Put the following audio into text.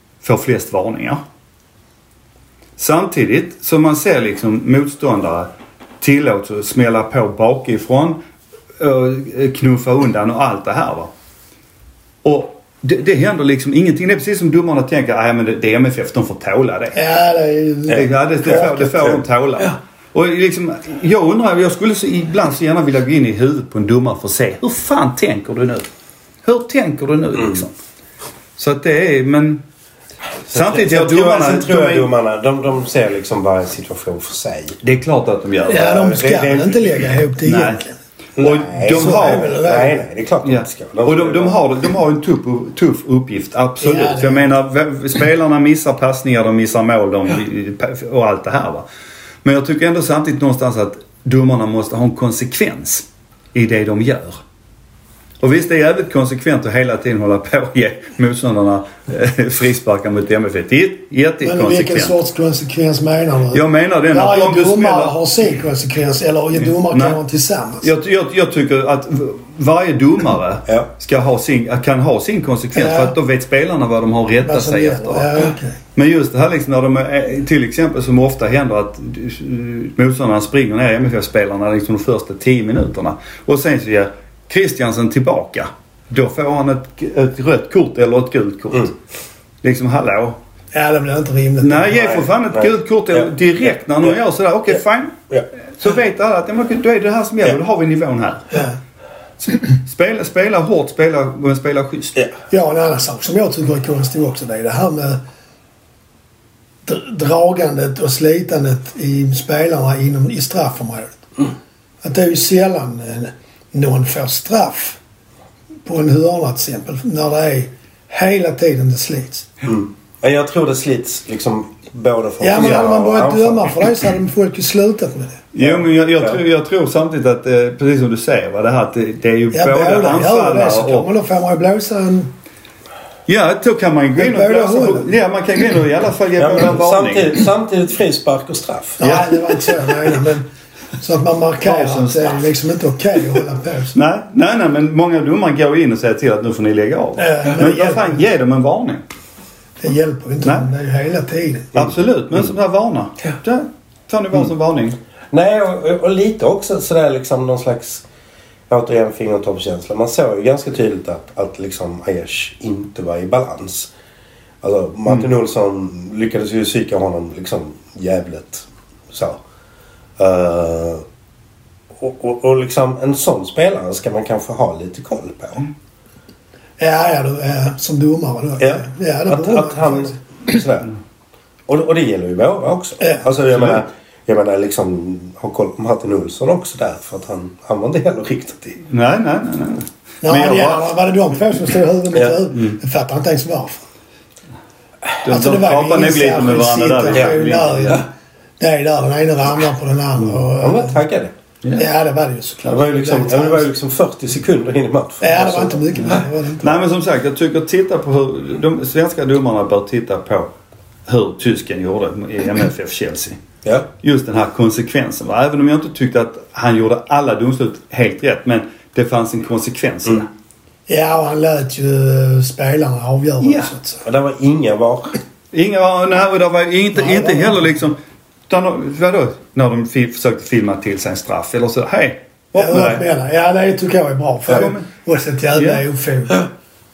får flest varningar. Samtidigt som man ser liksom motståndare tillåts att smälla på bakifrån, eh, knuffa undan och allt det här. Va? Och det, det händer liksom ingenting. Det är precis som domarna tänker att men det, det är MFF, de får tåla det. Ja, det är. Det, ja, det, det, får, det får de tåla. Och liksom, jag undrar, jag skulle så, ibland så gärna vilja gå in i huvudet på en domare för att se hur fan tänker du nu? Hur tänker du nu liksom? Så att det är, men... Samtidigt, Sen jag jag, domarna, sen tror de jag är, domarna, de, de ser liksom varje situation för sig. det är klart att de gör. Ja, de ska Det- det- inte lägga ihop det Nej. egentligen. Och Nej, de så har... Nej, nej, det är klart de Ja. inte ska. Och de, de, har, de har en tuff, tuff uppgift, absolut. Ja, det- För jag menar, spelarna missar passningar, de missar mål de, och allt det här va. Men jag tycker ändå samtidigt någonstans att domarna måste ha en konsekvens i det de gör. Och visst, det är jävligt konsekvent att hela tiden hålla på och ge motståndarna eh, frisparkar mot MFF. Det är Men vilken jättekonsekvent. sorts konsekvens menar du? Jag menar den att Varje om du domare smäller... har sin konsekvens eller gör domare kan vara tillsammans. Jag, jag, jag tycker att varje domare ska ha sin, kan ha sin konsekvens Ja. för att då vet spelarna vad de har att rätta sig efter. Ja, okej. Men just det här liksom när de är, till exempel som ofta händer att motståndarna springer ner MFF-spelarna liksom de första 10 minuterna. Och sen så ger Christiansen tillbaka. Då får han ett, ett rött kort eller ett gult kort. Mm. Liksom hallå. Ja, det blir inte rimligt. Nej, ge för fan ett gult kort Ja. direkt när någon Ja. gör sådär. Okej, Ja. fine. Ja. Så vet alla att men då är det här som gäller. Ja. Då har vi nivån här. Ja. Spela, spela hårt, spela, spela schysst. Ja. Ja, en annan sak som jag tycker är konstig också det är det här med dragandet och slitandet i spelarna inom, i straffområdet. Att det är ju sällan eh, någon får straff på en hörna till exempel när det är hela tiden det slits. Mm. Men jag tror det slits liksom både från Ja, men hade man börjat döma för det så hade folk ju slutat med det. Jo, men jag, jag, Ja. tror, jag tror samtidigt att, eh, precis som du säger, va, det här att det, det är ju Ja, båda både anfallare och... man, då får man ju blåsa en... Ja, då kan man gå in och blåsa på. Ja, man kan gå in och i alla fall ge Ja, båda men varning. samtidigt, samtidigt frispark och straff. Nej, det var inte så jag menade. Men Så att man markerar att det är liksom inte okej att hålla på så. Nej, nej, nej, men många domare går in och säger till att nu får ni lägga av. Ja, men vad fan, ge dem en varning. Det hjälper inte. Nej. Det är ju hela tiden. Absolut, men sådär varna. Det tar ni bara som varning. Nej, och, och, och lite också sådär liksom någon slags återigen fingertoppskänsla. Man såg ju ganska tydligt att, att liksom Aiesh inte var i balans. Alltså Martin Olsson lyckades ju psyka honom liksom jävligt så. Eh, och, och, och liksom en sån spelare ska man kanske ha lite koll på. Ja, ja, du, ja som domare då. Ja. ja det att, att han... Sådär. Och, och det gäller ju våra också. Ja, alltså jag menar, jag menar liksom ha koll på Martin Olsson också där. För att han, han var inte heller riktigt i... Nej, nej, nej. nej. Ja, Men jag det, bara- var det de två som stod huvud mot Ja. huvud? Jag fattar inte ens varför. De, Alltså, de var pratar nog lite med varandra där. vid- där. Ja. Det är där den ena ramlar på den andra. Och, Han var taggade. Ja, det var det ju såklart. Det var ju liksom, ja, det var ju liksom 40 sekunder in i matchen. Ja, det var inte mycket mer. Det var det inte. Nej men som sagt, jag tycker titta på hur... De svenska domarna bör titta på hur tysken gjorde i MFF Chelsea. Ja. Just den här konsekvensen. va? Även om jag inte tyckte att han gjorde alla domslut helt rätt. Men det fanns en konsekvens i det. Ja, och han lät ju eh, spelarna avgöra Ja. så att säga. Och det var inga var. Inga var... Nej, och det var inte, Nej, inte det var- heller liksom... Utan, vadå? När de fi, försökte filma till sig en straff eller så. Hej! Ja, ja, det tycker jag är bra. För Ja, det men- också ett jävla Ja. ofog.